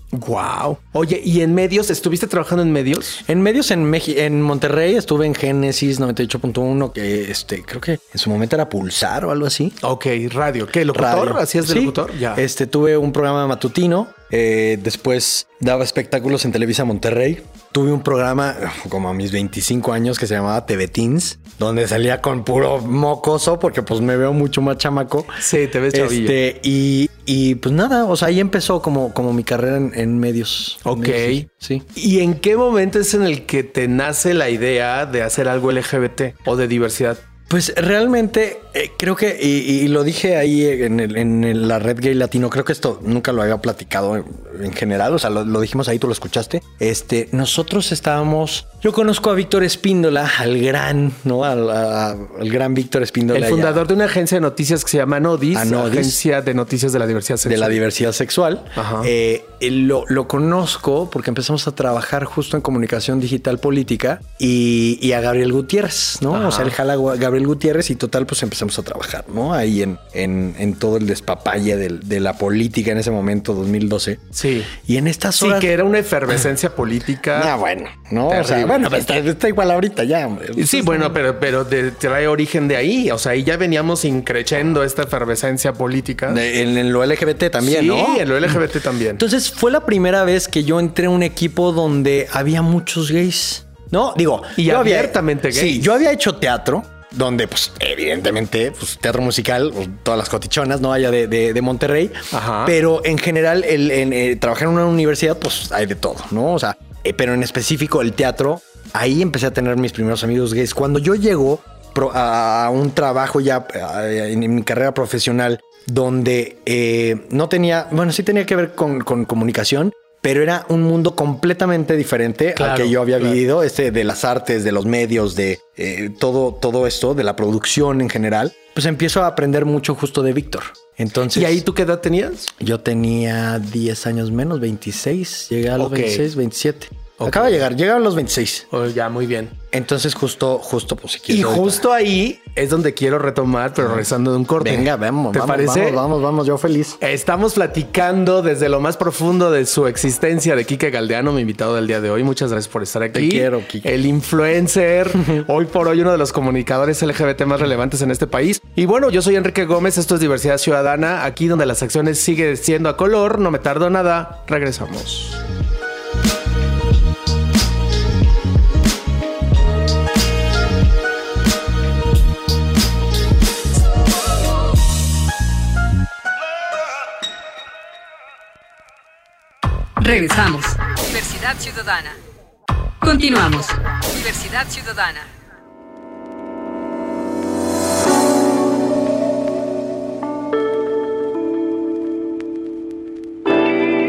Wow. Oye, ¿y en medios? ¿Estuviste trabajando en medios? En medios en Meji- en Monterrey estuve en Génesis 98.1, que este, creo que en su momento era Pulsar o algo así. Ok, radio. ¿Qué? ¿Locutor? Radio. ¿Hacías de Sí. locutor? Ya. Este, tuve un programa matutino. eh, después daba espectáculos en Televisa Monterrey. Tuve un programa como a mis 25 años que se llamaba TV Teens, donde salía con puro mocoso porque pues me veo mucho más chamaco. Sí, te ves chavillo. Este, y, y, pues nada, o sea, ahí empezó como, como mi carrera en, en medios. Ok. Medios, Sí. ¿Y en qué momento es en el que te nace la idea de hacer algo LGBT o de diversidad? Pues realmente Eh, creo que, y, y lo dije ahí en, el- en el- la red gay latino, creo que esto nunca lo había platicado en, en general, o sea, lo, lo dijimos ahí, tú lo escuchaste. Este, nosotros estábamos, yo conozco a Víctor Espíndola, al gran, ¿no? Al, a- al gran Víctor Espíndola. El ya fundador de una agencia de noticias que se llama Nodis, Anodis. Agencia de Noticias de la Diversidad de Sexual. la diversidad sexual. Ajá. Eh, eh, lo, lo conozco porque empezamos a trabajar justo en comunicación digital política y, y a Gabriel Gutiérrez, ¿no? Ajá. O sea, el jala a Gabriel Gutiérrez y total, pues empezamos a trabajar, ¿no? Ahí en, en, en todo el despapalle del- de, la política en ese momento, 2012. Sí. Y en estas Sí, horas... que era una efervescencia política. Ah, bueno, no, o sea, Terrible. bueno, pues, está, está igual ahorita ya. hombre. Sí, bueno, pero, pero de- trae origen de ahí. O sea, ahí ya veníamos increchendo esta efervescencia política. De- En, en lo LGBT también, sí, ¿no? en lo LGBT también. Entonces fue la primera vez que yo entré a un equipo donde había muchos gays. No, digo, Y yo había- abiertamente gays. Sí, yo había hecho teatro donde, pues, evidentemente, pues, teatro musical, pues, todas las cotichonas, ¿no? Allá de, de- de Monterrey. Ajá. Pero en general, el, en, eh, trabajar en una universidad, pues, hay de todo, ¿no? O sea, eh, pero en específico el teatro, ahí empecé a tener mis primeros amigos gays. Cuando yo llego pro- a, a un trabajo ya eh, en, en mi carrera profesional, donde eh, no tenía, bueno, sí tenía que ver con, con comunicación, pero era un mundo completamente diferente al Claro, que yo había claro. vivido sentido, este de las artes, de los medios, de eh, todo, todo esto, de la producción en general, pues empiezo a aprender mucho justo de Víctor. Entonces, ¿Y ahí tú qué edad tenías? yo tenía 10 años menos, 26, llegué a los Ok. 26, 27. Acaba de llegar, llegaba a los 26. Oh, ya, muy bien. Entonces, justo, justo, pues si Y quieres. ahorita- justo ahí es donde quiero retomar, pero regresando de un corte. Venga, vamos, ¿Te vamos, parece? vamos, vamos, vamos, yo feliz. Estamos platicando desde lo más profundo de su existencia de Quique Galdeano, mi invitado del día de hoy. Muchas gracias por estar aquí. quiero, Quique. El influencer, hoy por hoy uno de los comunicadores LGBT más relevantes en este país. Y bueno, yo soy Enrique Gómez, esto es Diversidad Ciudadana, aquí donde las acciones sigue siendo a color. No me tardo nada, regresamos. Regresamos. Diversidad Ciudadana. Continuamos. Diversidad Ciudadana.